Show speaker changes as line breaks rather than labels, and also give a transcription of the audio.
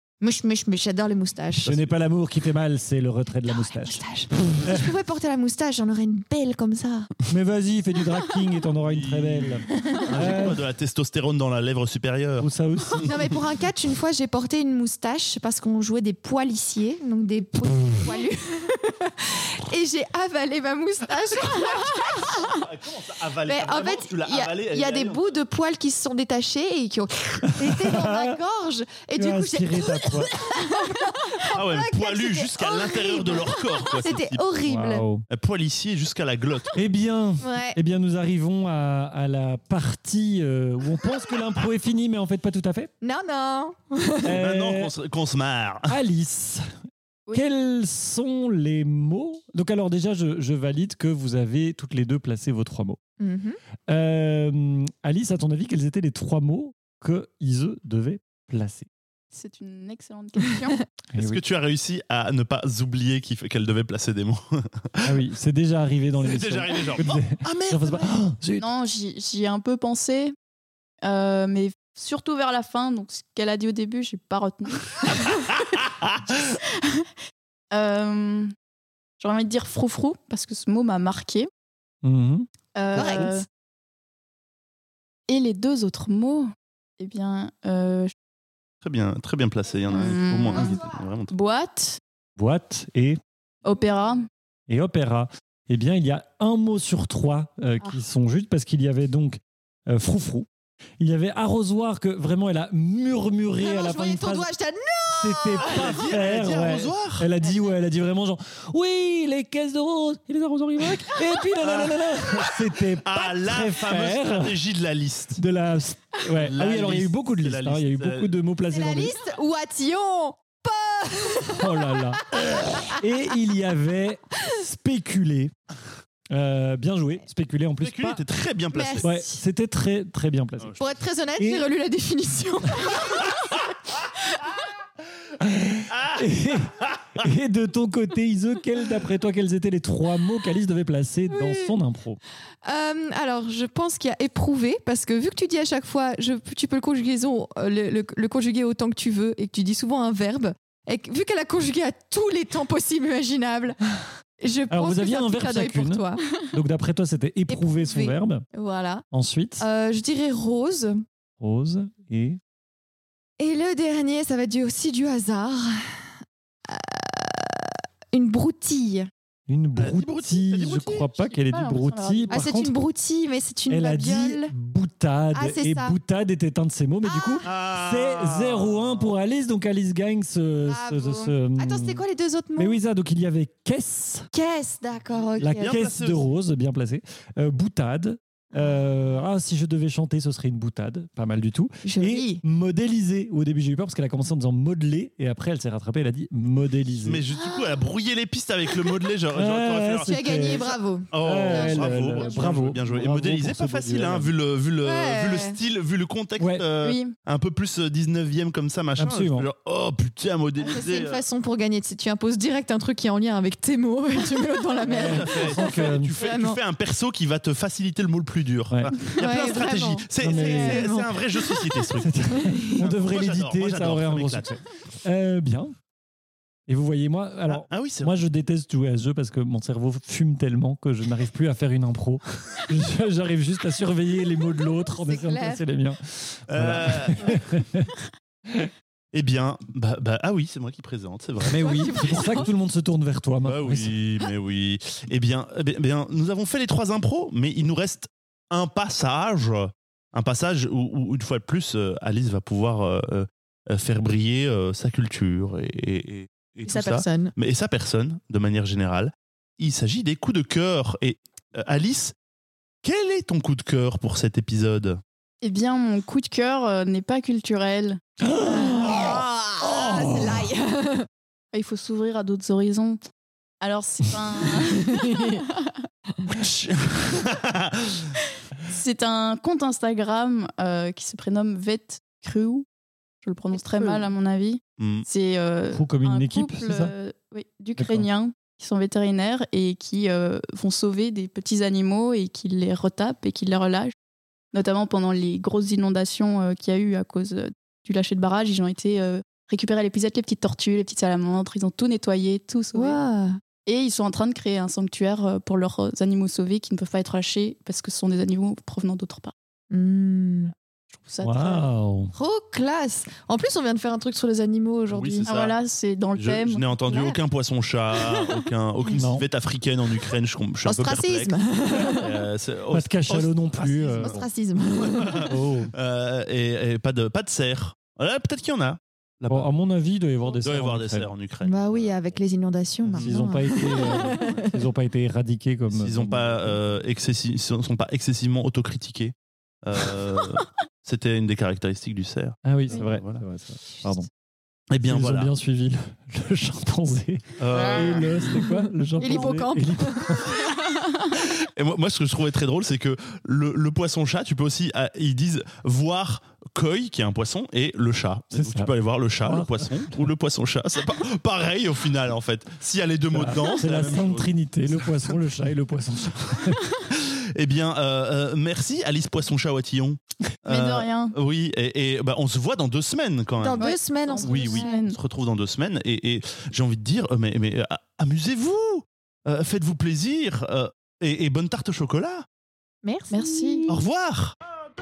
Mouche, mouche, mouche, j'adore les moustaches.
Ce n'est pas l'amour qui fait mal, c'est le retrait de la moustache.
Moustache. si je pouvais porter la moustache, j'en aurais une belle comme ça.
Mais vas-y, fais du drag king et t'en auras une très belle.
Ah J'ai quoi de la testostérone dans la lèvre supérieure
Ou ça aussi.
Non, mais pour un catch, une fois, j'ai porté une moustache parce qu'on jouait des poiliciers, donc des po- poilus. Et j'ai avalé ma moustache.
Ah, Comment ça avaler
Ah. Mais en
Vraiment, tu
fait, il
l'as
y a,
avalé, elle
il y a
est
des
allée en-
bouts de poils qui se sont détachés et qui ont été dans ma gorge. Et du coup, j'ai-
Inspirez ta poids.
Ah ouais, poilu
c'était
jusqu'à
horrible.
l'intérieur de leur corps. quoi, ces
c'était
types.
horrible.
Waouh.
Un Poil ici et jusqu'à la glotte.
Eh bien,
Ouais.
eh bien, nous arrivons à, à la partie euh, où on pense que l'impro est finie, mais en fait pas tout à fait.
Non, non.
Euh,
Maintenant qu'on se, qu'on se marre.
Alice,
Oui.
quels sont les mots Donc alors déjà, je, je valide que vous avez toutes les deux placé vos trois mots.
Mhm.
Euh, Alice, à ton avis, quels étaient les trois mots que Ise devait placer
C'est une excellente question.
Eh
Est-ce
oui.
que tu as réussi à ne pas oublier qu'il f- qu'elle devait placer des mots
Ah oui, c'est déjà arrivé dans les
C'est déjà arrivé, genre. oh,
Ah merde
non, j'y j'y ai un peu pensé, euh, mais surtout vers la fin. Donc, ce qu'elle a dit au début, j'ai pas retenu. Euh, J'aurais envie de dire froufrou, parce que ce mot m'a marqué.
Mhm.
Euh,
Correct.
Et les deux autres mots, eh bien, euh,
Très bien, très bien placé. Il y en a
Mm.
un, au moins un qui était vraiment très-
boîte,
Boîte et,
opéra.
et opéra. Eh bien, il y a un mot sur trois euh,
Ah.
qui sont justes parce qu'il y avait donc euh, froufrou. Il y avait arrosoir que vraiment elle a murmuré
Vraiment,
à la
je
fin
voyais
d'une
ton
phrase.
doigt, j'étais
C'était
Ah,
pas faire. ouais.
arrosoir
Elle a dit ouais, elle a dit vraiment genre oui les caisses de roses et les arrosoirs Y et puis là là là là, là. C'était pas
Ah, la
très
fameuse
faire.
stratégie de la liste.
de la ouais.
La
ah oui alors il y a eu
liste,
beaucoup de
c'est
listes
la
hein. il y a eu
liste, euh,
beaucoup de mots
C'est
placés
la
dans des-
liste ou Atillon
oh là là et il y avait spéculé Euh, bien joué spéculé en plus
Plus
pas-
était très bien placé.
Merci.
ouais c'était très très bien
Oh,
placé
Pour être très honnête,
Et-
j'ai relu la définition.
et, et de ton côté Ise quels d'après toi quels étaient les trois mots qu'Alice devait placer dans
Oui.
son impro
Euh, alors, je pense qu'il y a éprouvé, parce que vu que tu dis à chaque fois, je- tu peux le, conjugaison, euh, le, le- le conjuguer autant que tu veux, et que tu dis souvent un verbe, et que- vu qu'elle a conjugué à tous les temps possibles imaginables, je
Alors,
pense
vous
que
aviez
c'est
un
petit
verbe
clin d'œil pour
chacune.
toi.
donc d'après toi c'était éprouver son
Éprouver.
verbe
Voilà.
ensuite
Euh, je dirais rose.
rose et
Et le dernier, ça va être du- aussi du hasard. Euh, une broutille.
Une
Elle a dit broutille, elle a dit
broutille, je
broutille.
crois pas
Je
qu'elle
sais
ait
pas,
dit
alors, ça m'a
broutille.
rappelé.
Ah,
Par
c'est
contre,
une broutille, mais c'est une
elle a dit hmm,
babiole.
boutade.
Ah, c'est
et
ça.
boutade était un de ses mots, mais du
Ah.
coup, c'est 0-1 pour Alice, donc Alice gagne ce. ce-
Bravo.
ce-
Attends, c'était quoi les deux autres mots
Mais oui, ça, donc il y avait caisse,
Caisse, d'accord, ok.
la
Bien
caisse
placé
de
aussi.
rose, bien placée, euh, boutade. euh, ah, si je devais chanter, ce serait une boutade, pas mal du tout.
Joli.
Et modéliser. Au début, j'ai eu peur parce qu'elle a commencé en disant modeler, et après, elle s'est rattrapée, elle a dit modéliser.
Mais je- du coup, elle a brouillé les pistes avec le modelé. Genre,
Ouais,
genre, t'aurais fait
ouais,
un-
Tu as
c'était-
gagné, bravo.
Oh,
Ouais,
bravo,
le- le-
bravo,
bravo.
bien joué. Et
Bravo
modéliser,
pour
pas
ce
facile,
modèle.
hein, vu le, vu le,
Ouais.
vu le style, vu le contexte
Ouais.
euh,
Oui,
un peu plus euh, 19e comme ça, machin.
Absolument.
Genre, oh putain, euh.
Ça, C'est
modéliser.
une façon pour gagner. Tu tu imposes direct un truc qui est en lien avec tes mots et tu mets l'autre dans la merde.
Donc, euh,
tu fais, tu
Vraiment.
fais un perso qui va te faciliter le mot le plus dur.
Ouais.
Il y a plein
Ouais,
de stratégies.
vraiment.
C'est
Non, mais-
c'est- c'est-
Vraiment.
c'est un vrai jeu de société, ce truc.
on devrait
Moi, j'adore, moi,
l'éditer, ça
j'adore,
aurait
ça
un gros
m'éclate.
succès. Euh, bien. Et vous voyez, moi, alors,
ah oui, c'est
Moi, je déteste jouer à ce jeu parce que mon cerveau fume tellement que je n'arrive plus à faire une impro. Je- J'arrive juste à surveiller les mots de l'autre en
C'est
essayant de
clair.
placer les miens. Voilà.
Euh, eh bien, bah, bah, ah oui, c'est moi qui présente, c'est vrai.
Mais oui,
qui
c'est pour ça que tout le monde se tourne vers toi.
Bah
maintenant.
oui, mais oui. Eh bien, eh bien, eh bien, nous avons fait les trois impros, mais il nous reste un passage, un passage où, où, une fois de plus, euh, Alice va pouvoir euh, euh, faire briller euh, sa culture et, et, et- et tout
Sa
ça.
personne.
mais et sa personne de manière générale. Il s'agit des coups de cœur. Et euh, Alice, quel est ton coup de cœur pour cet épisode
eh bien, mon coup de cœur euh, n'est pas culturel.
Oh.
Ah, c'est l'ail.
Il faut s'ouvrir à d'autres horizons. Alors, c'est un, c'est un compte Instagram euh, qui se prénomme Vet Crew. Je le prononce très mal, à mon avis.
Hmm.
C'est euh,
Crew comme une
un
équipe,
couple
c'est ça
euh, oui, d'Ukrainiens qui sont vétérinaires et qui euh, vont sauver des petits animaux et qui les retapent et qui les relâchent. Notamment pendant les grosses inondations euh, qu'il y a eu à cause euh, du lâcher de barrage, ils ont été euh, récupérer les pisettes, les petites tortues, les petites salamandres, ils ont tout nettoyé, tout sauvé.
Wow.
Et ils sont en train de créer un sanctuaire euh, pour leurs animaux sauvés qui ne peuvent pas être lâchés parce que ce sont des animaux provenant d'autres parts.
Hmm.
Je trouve ça très-
Waouh.
Trop classe. En plus, on vient de faire un truc sur les animaux aujourd'hui.
Oui,
Ah, voilà, c'est dans le
Je,
thème.
je n'ai entendu
Ouais.
aucun poisson-chat, aucun, aucune
Non.
civette africaine en Ukraine. Je, com- je suis un peu
Ostracisme.
perplexe. Euh, c'est-
Pas de cachalot non plus. euh.
Ostracisme.
Oh.
Euh, et, et pas de pas de cerf. Voilà, Peut-être qu'il y en a. là-bas.
Bon, à mon avis, il doit y avoir des
Il doit y
cerfs en
avoir des
Ukraine.
cerfs en Ukraine. Euh,
bah oui, avec les inondations
S'ils n'ont
maintenant.
pas, été, euh, s'ils ont pas été éradiqués comme.
S'ils
comme-
n'ont pas euh, excessi- sont sont pas excessivement autocritiqués. Euh, C'était une des caractéristiques du cerf.
Ah oui, c'est vrai.
Voilà.
c'est vrai, c'est vrai. Pardon.
Eh bien
Ils
voilà.
ont bien suivi le, le chimpanzé.
Euh,
Et le, c'était quoi Le chimpanzé
l'hippocampe.
et l'hippocampe.
Et moi, moi, ce que je trouvais très drôle, c'est que le, le poisson-chat, tu peux aussi, ah, ils disent voir koi, qui est un poisson, et le chat.
C'est
Donc,
ça.
tu peux aller voir le chat,
Ah.
le poisson, ou le poisson-chat. C'est pas- pareil au final, en fait. S'il y a les deux mots dedans,
C'est la
même
sainte
chose.
trinité, le poisson, le chat et le poisson.
Eh bien, euh, euh, merci Alice Poisson-Chat Watillon.
Mais de
Euh,
rien.
Oui, et, et, bah, on se voit dans deux semaines quand
Dans
même.
deux semaines, on se
Oui,
retrouve.
oui, on se retrouve dans deux semaines. Et, et j'ai envie de dire, euh, mais, mais, euh, amusez-vous, Euh, faites-vous plaisir, euh, et, et bonne tarte au chocolat.
Merci.
Merci.
Au revoir.